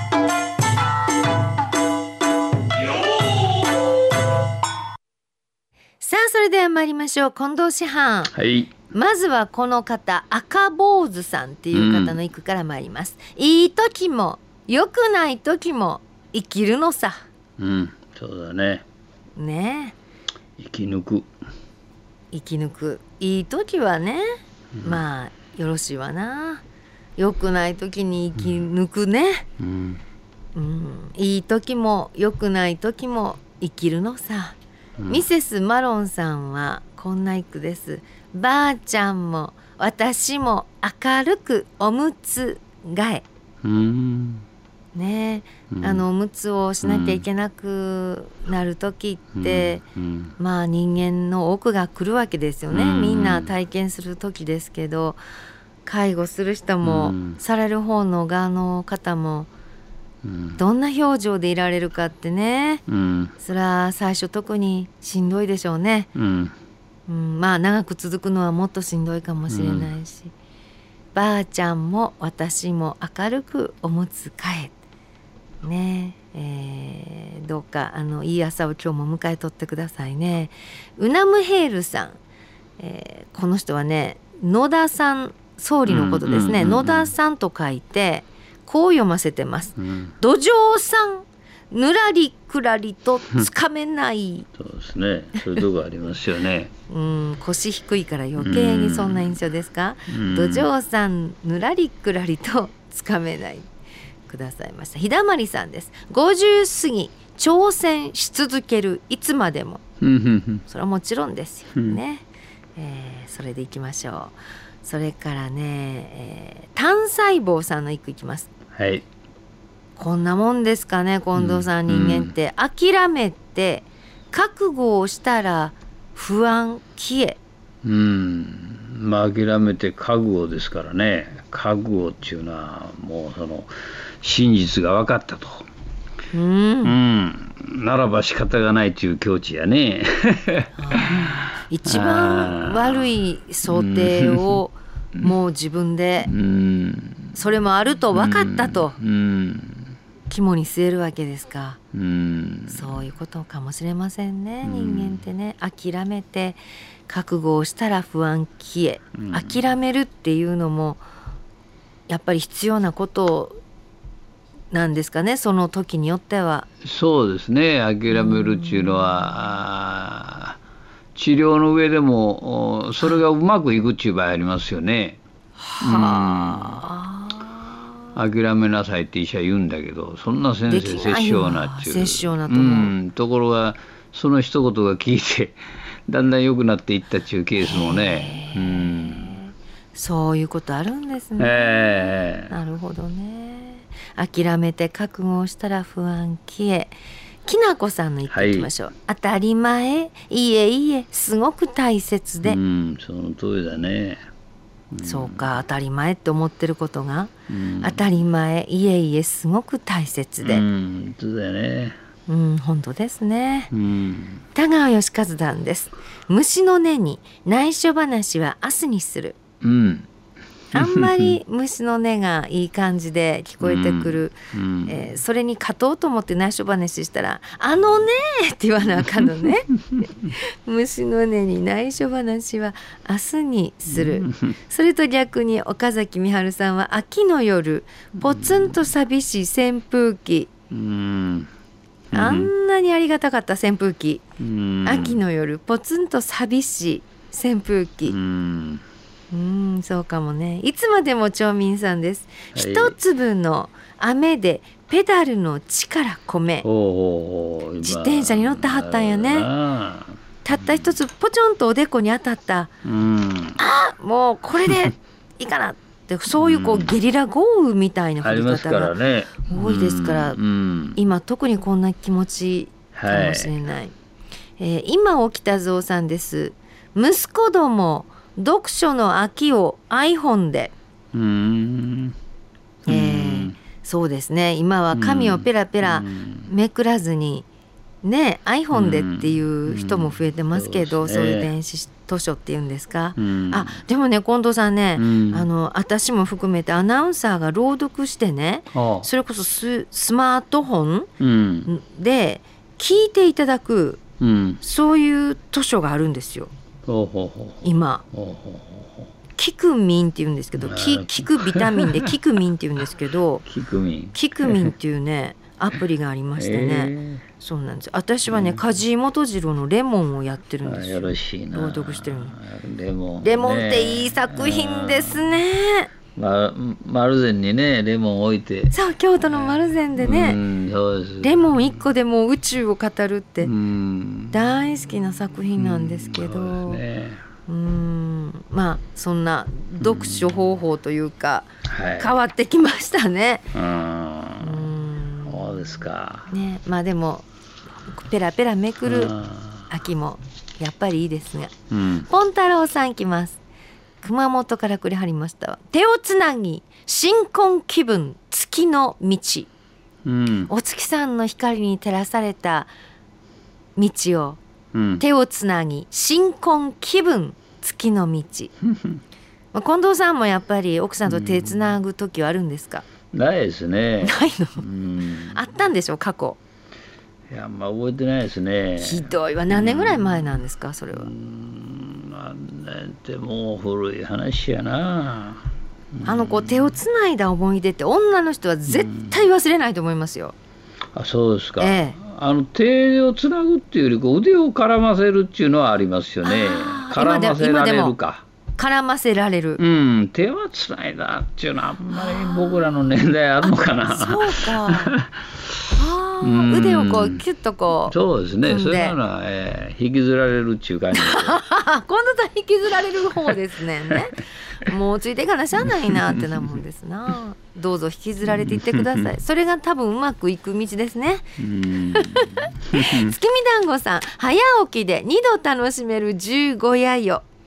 さあそれでは参りましょう近藤師範はい。まずはこの方赤坊主さんっていう方の一句から参ります、いい時も良くない時も生きるのさうん。そうだね。ねえ生き抜く。生き抜くいい時はね、うんまあよろしいわな良くない時に生き抜くね、うん。うん、いい時も良くない時も生きるのさうんミセスマロンさんはこんな一句です。ばあちゃんも私も明るくおむつ替え。うん。ねえ、あのおむつをしなきゃいけなくなる時うんって、、うんまあ人間の奥が来るわけですよね、うんみんな体験する時ですけど介護する人も、うんされる方の側の方もうんどんな表情でいられるかってねうんそれは最初特にしんどいでしょうね。うんうん、まあ長く続くのはもっとしんどいかもしれないし、ばあちゃんも私も明るくおむつ替えねええーどうかあのいい朝を今日も迎えとってくださいねウナムヘールさん、えーこの人はね野田さん総理のことですね、うんうんうんうん野田さんと書いてこう読ませてますうん土壌さんぬらりくらりとつかめないそうですね。そういうとこありますよ ね。うん、腰低いから余計にそんな印象ですか。うん土壌さんぬらりくらりとつかめない。くださいました。ひだまりさんです。50過ぎ挑戦し続けるいつまでも。うんうんそれはもちろんですようんね。えーそれでいきましょう。それからね、えー単細胞さんの一句いきます。うんはい。こんなもんですかね近藤さん、うん人間って諦めて覚悟をしたら不安消え。うん。まあ諦めて覚悟ですからね。覚悟っていうのはもうその真実が分かったと。うんうん。ならば仕方がないという境地 やね。一番悪い想定をもう自分でうん。それもあると分かったとうん。肝に据えるわけですかうん。そういうことかもしれませんねうん人間ってね諦めて覚悟をしたら不安消えうん諦めるっていうのもやっぱり必要なことなんですかねその時によっては。そうですね諦めるっていうのは、あー治療の上でもおそれがうまくいくっていう場合ありますよねはあ諦めなさいって医者言うんだけどそんな先で生き殺ない生よなっていう殺生なとう、思うんところがその一言が効いて だんだん良くなっていったっていうケースもね、うんそういうことあるんですね。 ええなるほどね。諦めて覚悟をしたら不安消え。きなこさんの言っていきましょう。当たり前、いえいえ、すごく大切で、うん、その通りだね、そうか、当たり前って思ってることが、うん、当たり前、いえいえ、すごく大切うで、んそうだよね、うん、本当ですね。うん、田川義和団です。虫の根に内緒話は明日にす る。うん、あんまり虫の音がいい感じで聞こえてくる、うんえーそれに勝とうと思って内緒話したら「あのね」って言わなあかんのね 虫の音に内緒話は明日にする、それと逆に岡崎美春さんは秋の夜ポツンと寂しい扇風機、うん、あんなにありがたかった扇風機、うん秋の夜ポツンと寂しい扇風機、うんうん、そうかもね。いつまでも町民さんです。はい一粒の雨でペダルの力込め、ほうほうほう自転車に乗ってはったんやねなあたった一つポチョンとおでこに当たった。うんあもうこれ でいいかなって、そういうこううんゲリラ豪雨みたいなあ降りります方からが、ね多いですからうんうん今特にこんな気持ちかはもいしれない。えー今起きたぞうさんです。息子ども、読書の秋を iPhone で。うんえーそうですね。今は紙をペラペラ、うんめくらずにね iPhone でっていう人も増えてますけど、うんうんそういうそうですね電子図書っていうんですか、うんあでもね近藤さんね、うんあの私も含めてアナウンサーが朗読してねあそれこそススマートフォうんンで聞いていただくうんそういう図書があるんですよほうほうほ今。うほうほうキクミンって言うんですけど、なきるキクビタミ ンでキクミンって言うんですけど、キクミンキクミンっていうね、アプリがありましてね、えそうなんです。私はうね、ん梶井元次郎のレモンをやってるんーあですよよ。ろしいな朗読してるのレモンねレモンっていい作品ですね。まマルゼンにねレモン置いてそう、京都の丸善でうね、んそうですレモン一個でもう宇宙を語るってうん大好きな作品なんですけど、うんそうですねうん、まあそんな読書方法というかはい変わってきましたね。ううんんそうですかねまあでもペラペラめくるあ秋もやっぱりいいですがーうんポン太郎さん来ます熊本からくれはりましたわ手をつなぎ新婚気分月の道うんお月さんの光に照らされた道をうん手をつなぎ新婚気分月の道まあ近藤さんもやっぱり奥さんと手つなぐ時はあるんですか、 ないですねないのうんあったんでしょ過去いやあんま覚えてないですねひどいわ何年ぐらい前なんですかそれはなんなんてもう古い話やなあのこう手をつないだ思い出って女の人は絶対忘れないと思いますよ。あそうですか、ええあの手をつなぐっていうよりこう腕を絡ませるっていうのはありますよねあー今絡でませられるか絡ませられる。うん手はつないだっていうのはあんまり僕らの年代あるのかなそう か。ああうーん腕をこうキュッとこう。そうですね組んそでれなら、ええ引きずられるっていう感じであ今度さん引きずられる方ですね。 ねもうついていかなしゃあないなってなもんですな。どうぞ引きずられていってください。それが多分うまくいく道ですね。うん月見団子さん早起きで二度楽しめる十五夜よ。